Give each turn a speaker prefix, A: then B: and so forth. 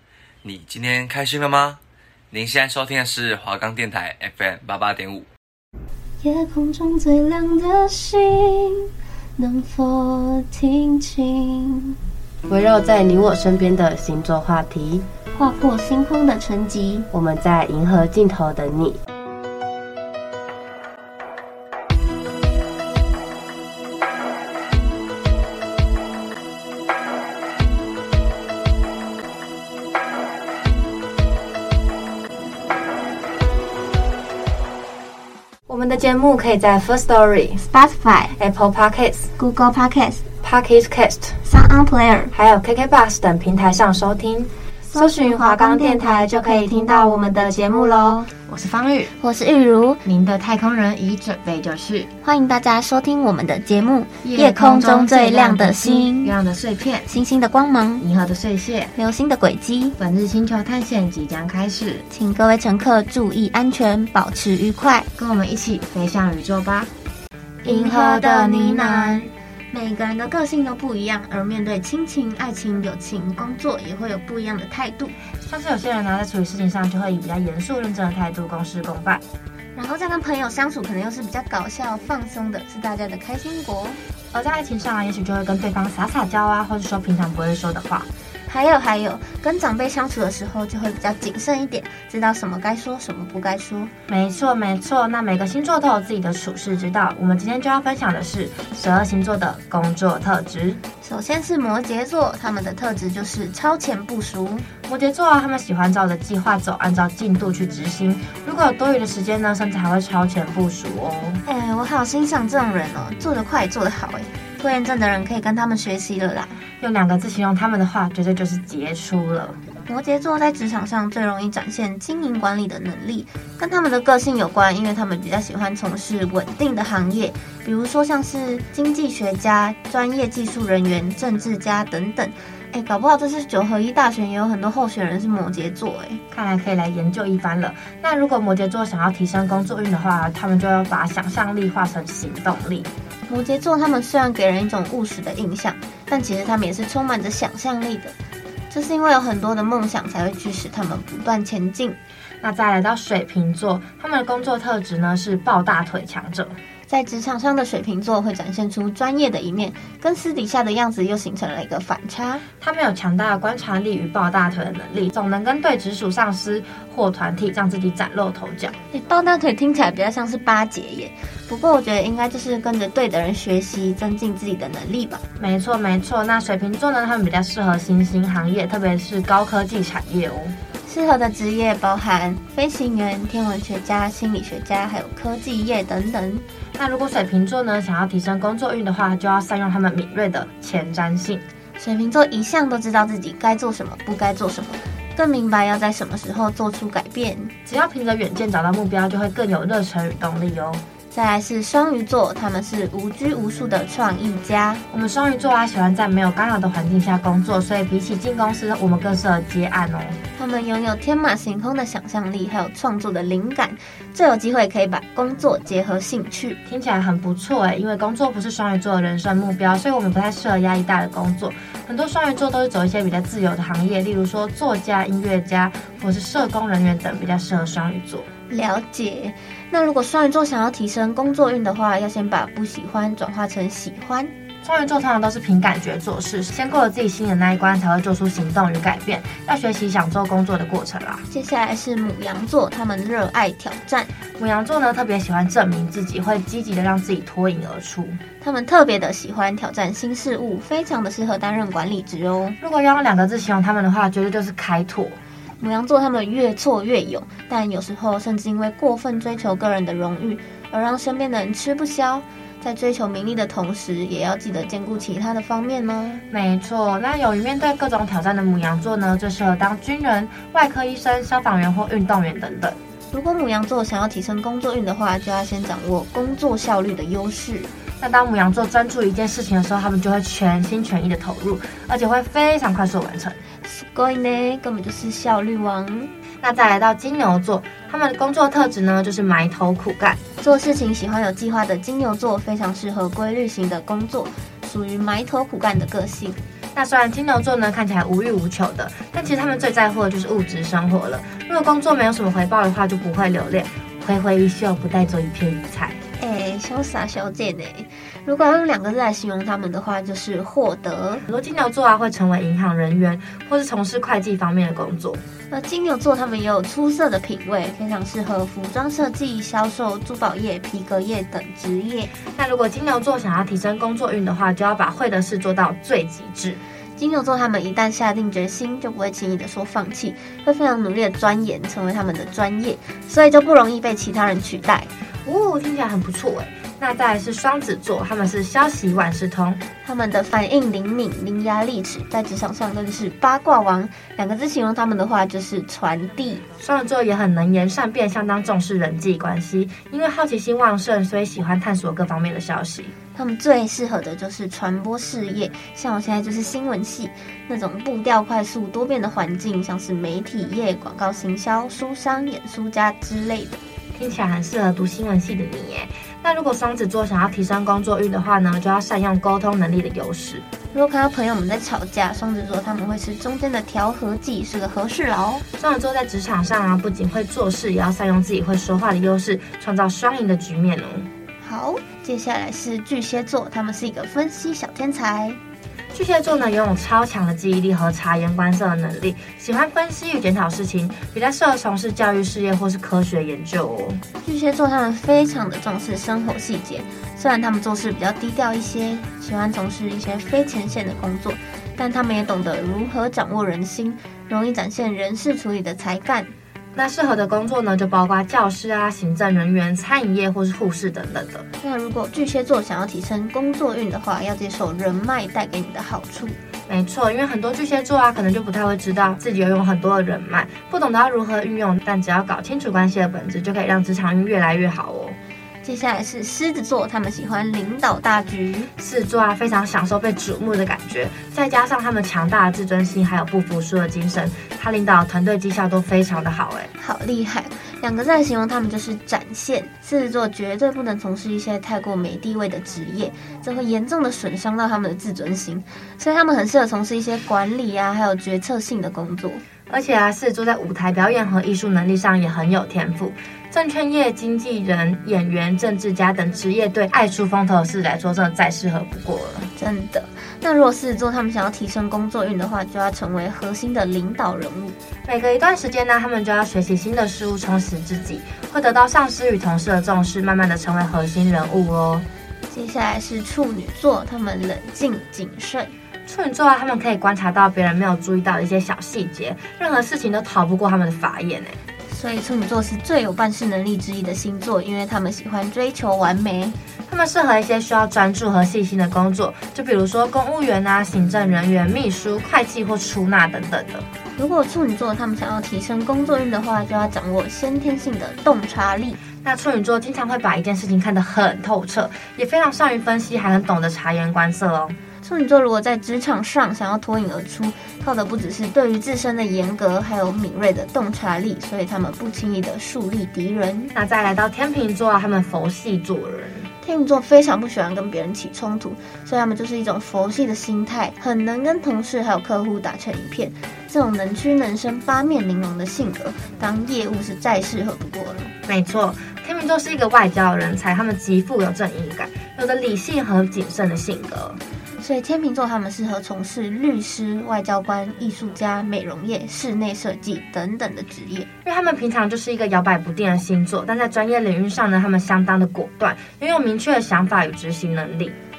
A: 你今天开心了吗？您现在收听的是华冈电台 FM 八八点五。
B: 夜空中最亮的星，能否听清？
C: 围绕在你我身边的星座话题，
B: 划破星空的沉寂。
C: 我们在银河尽头等你。的节目可以在 First Story、
B: Spotify、
C: Apple Podcasts、
B: Google Podcasts、
C: Pocket Cast、
B: Sound On Player，
C: 还有 KK Bus 等平台上收听。
B: 搜寻华冈电台就可以听到我们的节目喽。
C: 我是方玉，
B: 我是玉如，
C: 您的太空人已准备就绪。
B: 欢迎大家收听我们的节目《夜空中最亮的星》，
C: 月亮的碎片，
B: 星星的光芒，
C: 银河的碎屑，
B: 流星的轨迹。
C: 本日星球探险即将开始，
B: 请各位乘客注意安全，保持愉快，
C: 跟我们一起飞向宇宙吧。
B: 银河的呢喃。每个人的个性都不一样，而面对亲情、爱情、友情、工作，也会有不一样的态度。
C: 像是有些人呢，在处理事情上就会以比较严肃、认真的态度公事公办，
B: 然后再跟朋友相处，可能又是比较搞笑、放松的，是大家的开心果。
C: 而在爱情上啊，也许就会跟对方撒撒娇啊，或者说平常不会说的话。
B: 还有还有，跟长辈相处的时候就会比较谨慎一点，知道什么该说，什么不该说。
C: 没错没错，那每个星座都有自己的处事之道。我们今天就要分享的是十二星座的工作特质。
B: 首先是摩羯座，他们的特质就是超前部署。
C: 摩羯座啊，他们喜欢照着计划走，按照进度去执行。如果有多余的时间呢，甚至还会超前部署哦。
B: 哎，我好欣赏这种人哦，做得快，做得好哎。拖延症的人可以跟他们学习了啦。
C: 用两个字形容他们的话，绝对就是杰出了。
B: 摩羯座在职场上最容易展现经营管理的能力，跟他们的个性有关，因为他们比较喜欢从事稳定的行业，比如说像是经济学家、专业技术人员、政治家等等。哎，搞不好这是九合一大选也有很多候选人是摩羯座哎，
C: 看来可以来研究一番了。那如果摩羯座想要提升工作运的话，他们就要把想象力化成行动力。
B: 摩羯座他们虽然给人一种务实的印象，但其实他们也是充满着想象力的。这是因为有很多的梦想，才会驱使他们不断前进。
C: 那再来到水瓶座，他们的工作特质呢是抱大腿强者。
B: 在职场上的水瓶座会展现出专业的一面，跟私底下的样子又形成了一个反差。
C: 他们有强大的观察力与抱大腿的能力，总能跟对直属上司或团体让自己崭露头角。
B: 欸，抱大腿听起来比较像是巴结耶，不过我觉得应该就是跟着对的人学习，增进自己的能力吧。
C: 没错没错，那水瓶座呢，他们比较适合新兴行业，特别是高科技产业哦。
B: 适合的职业包含飞行员、天文学家、心理学家，还有科技业等等。
C: 那如果水瓶座呢，想要提升工作运的话，就要善用他们敏锐的前瞻性。
B: 水瓶座一向都知道自己该做什么，不该做什么，更明白要在什么时候做出改变。
C: 只要凭着远见找到目标，就会更有热忱与动力哦。
B: 再来是双鱼座，他们是无拘无束的创意家。
C: 我们双鱼座啊，喜欢在没有干扰的环境下工作，所以比起进公司，我们更适合接案哦。
B: 他们拥有天马行空的想象力，还有创作的灵感，最有机会可以把工作结合兴趣，
C: 听起来很不错诶。因为工作不是双鱼座的人生目标，所以我们不太适合压力大的工作。很多双鱼座都是走一些比较自由的行业，例如说作家、音乐家，或是社工人员等，比较适合双鱼座。
B: 了解。那如果双鱼座想要提升工作运的话，要先把不喜欢转化成喜欢。
C: 双鱼座通常都是凭感觉做事，先过了自己心里的那一关，才会做出行动与改变。要学习享受工作的过程啦。
B: 接下来是母羊座，他们热爱挑战。
C: 母羊座呢，特别喜欢证明自己，会积极的让自己脱颖而出。
B: 他们特别的喜欢挑战新事物，非常的适合担任管理职哦。
C: 如果要用两个字形容他们的话，绝对就是开拓。
B: 牡羊座他们越挫越勇，但有时候甚至因为过分追求个人的荣誉，而让身边的人吃不消。在追求名利的同时，也要记得兼顾其他的方面呢。
C: 没错，那勇于面对各种挑战的母羊座呢，最适合当军人、外科医生、消防员或运动员等等。
B: 如果母羊座想要提升工作运的话，就要先掌握工作效率的优势。
C: 那当母羊座专注一件事情的时候，他们就会全心全意的投入，而且会非常快速完成。
B: 所以呢，根本就是效率王。
C: 那再来到金牛座，他们的工作特质呢，就是埋头苦干，
B: 做事情喜欢有计划的金牛座，非常适合规律型的工作。属于埋头苦干的个性。
C: 那虽然金牛座呢看起来无欲无求的，但其实他们最在乎的就是物质生活了。如果工作没有什么回报的话，就不会留恋，挥挥衣袖，不带走一片云彩。
B: 哎，潇洒小姐呢？如果要用两个字来形容他们的话，就是获得。
C: 很多金牛座啊会成为银行人员，或是从事会计方面的工作。
B: 那金牛座他们也有出色的品味，非常适合服装设计、销售、珠宝业、皮革业等职业。
C: 那如果金牛座想要提升工作运的话，就要把会的事做到最极致。
B: 金牛座他们一旦下定决心，就不会轻易的说放弃，会非常努力的钻研，成为他们的专业，所以就不容易被其他人取代。
C: 哦，听起来很不错哎。那再来是双子座，他们是消息万事通，
B: 他们的反应灵敏、伶牙俐齿，在职场上更是八卦王。两个字形容他们的话就是传递。
C: 双子座也很能言善辩，相当重视人际关系，因为好奇心旺盛，所以喜欢探索各方面的消息。
B: 他们最适合的就是传播事业，像我现在就是新闻系那种步调快速、多变的环境，像是媒体业、广告行销、书商、演书家之类的。
C: 听起来很适合读新闻系的你耶。那如果双子座想要提升工作运的话呢，就要善用沟通能力的优势。
B: 如果看到朋友们在吵架，双子座他们会是中间的调和剂，是个和事佬。
C: 双子座在职场上啊，不仅会做事，也要善用自己会说话的优势，创造双赢的局面哦。
B: 好，接下来是巨蟹座，他们是一个分析小天才。
C: 巨蟹座呢，拥有超强的记忆力和察言观色的能力，喜欢分析与检讨事情，比较适合从事教育事业或是科学研究哦。
B: 巨蟹座他们非常的重视生活细节，虽然他们做事比较低调一些，喜欢从事一些非前线的工作，但他们也懂得如何掌握人心，容易展现人事处理的才干。
C: 那适合的工作呢，就包括教师啊、行政人员、餐饮业或是护士等等的。
B: 那如果巨蟹座想要提升工作运的话，要接受人脉带给你的好处。
C: 没错，因为很多巨蟹座啊，可能就不太会知道自己拥有很多的人脉，不懂得要如何运用，但只要搞清楚关系的本质，就可以让职场运越来越好哦。
B: 接下来是狮子座，他们喜欢领导大局。
C: 狮子座啊，非常享受被瞩目的感觉，再加上他们强大的自尊心，还有不服输的精神，他领导团队绩效都非常的好，哎，
B: 好厉害！两个字来形容他们就是展现。狮子座绝对不能从事一些太过没地位的职业，这会严重的损伤到他们的自尊心，所以他们很适合从事一些管理啊，还有决策性的工作。
C: 而且啊，狮子座在舞台表演和艺术能力上也很有天赋。证券业、经纪人、演员、政治家等职业，对爱出风头的狮子来说，真的再适合不过了。
B: 真的。那如果狮子座他们想要提升工作运的话，就要成为核心的领导人物。
C: 每隔一段时间呢，他们就要学习新的事物，充实自己，会得到上司与同事的重视，慢慢的成为核心人物哦。
B: 接下来是处女座，他们冷静谨慎。
C: 处女座啊，他们可以观察到别人没有注意到的一些小细节，任何事情都逃不过他们的法眼哎。
B: 所以处女座是最有办事能力之一的星座，因为他们喜欢追求完美。
C: 他们适合一些需要专注和细心的工作，就比如说公务员啊、行政人员、秘书、会计或出纳等等的。
B: 如果处女座他们想要提升工作运的话，就要掌握先天性的洞察力。
C: 那处女座经常会把一件事情看得很透彻，也非常善于分析，还很懂得察言观色哦。
B: 处女座如果在职场上想要脱颖而出，靠的不只是对于自身的严格，还有敏锐的洞察力，所以他们不轻易的树立敌人。
C: 那再来到天秤座啊，他们佛系做人。
B: 天秤座非常不喜欢跟别人起冲突，所以他们就是一种佛系的心态，很能跟同事还有客户打成一片。这种能屈能伸、八面玲珑的性格，当业务是再适合不过了。
C: 没错，天秤座是一个外交人才，他们极富有正义感，有着理性和谨慎的性格。
B: 所以天秤座他们适合从事律师、外交官、艺术家、美容业、室内设计等等的职业，因
C: 为他们平常就是一个摇摆不定的星座，但在专业领域上呢，他们相当的果断，拥有明确的想法与执行能力。